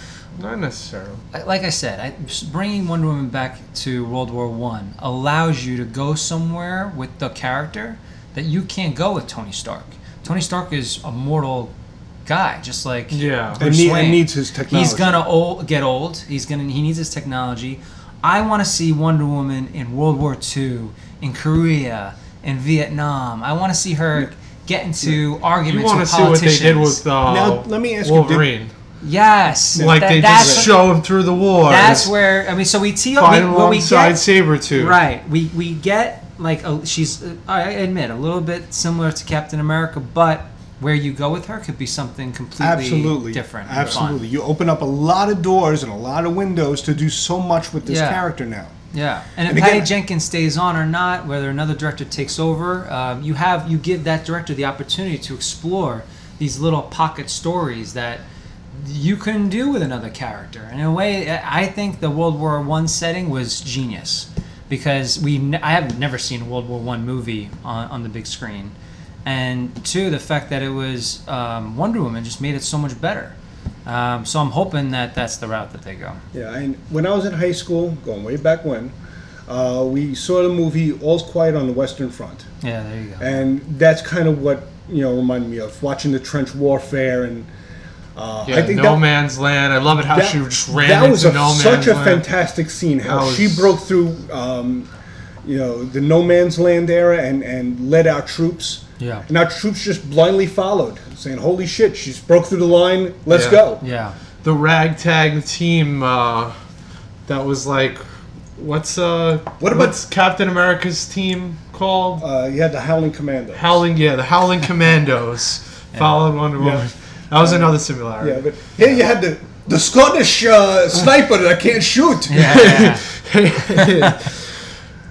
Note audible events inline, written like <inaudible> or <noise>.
Not necessarily. Like- like I said, I, bringing Wonder Woman back to World War One allows you to go somewhere with the character that you can't go with Tony Stark. Tony Stark is a mortal guy, just like Yeah. And, Bruce need, and Wayne. needs his technology. He's gonna old, get old. He's gonna he needs his technology. I want to see Wonder Woman in World War II, in Korea, in Vietnam. I want to see her get into You arguments want to with see what they politicians. did with uh, Now, let me ask you, did- Wolverine. Yes, like That- they just show him through the war. That's where I mean. So we tee up fight we, what we get Sabretooth. right. We we get like a, she's uh, I admit a little bit similar to Captain America, but where you go with her could be something completely Absolutely different. Absolutely. You open up a lot of doors and a lot of windows to do so much with this Yeah. character now. Yeah, and if And Patty Jenkins stays on or not, whether another director takes over, um, you have you give that director the opportunity to explore these little pocket stories that you couldn't do with another character. And in a way, I think the World War One setting was genius because we ne- I have never seen a World War One movie on, on the big screen, and two, the fact that it was um, Wonder Woman just made it so much better. Um, so I'm hoping that that's the route that they go. Yeah, and when I was in high school, going way back when, uh, we saw the movie All's Quiet on the Western Front, Yeah, there you go. and that's kind of what you know reminded me of watching the trench warfare and. Uh, Yeah, I think No that, Man's Land. I love it how that, she just ran that into was a, No Man's such a Land. fantastic scene. How That she broke through, um, you know, the no man's land era and and led our troops. Yeah. And our troops just blindly followed, saying, "Holy shit, she's broke through the line. Let's Yeah. go." Yeah. the ragtag team uh, that was like, what's uh, What about- what's Captain America's team called? Uh, you had the Howling Commandos. Howling, yeah, the Howling Commandos <laughs> followed Wonder Woman. That was another similarity. Yeah, but here you had the the Scottish uh, sniper that I can't shoot. <laughs> Yeah.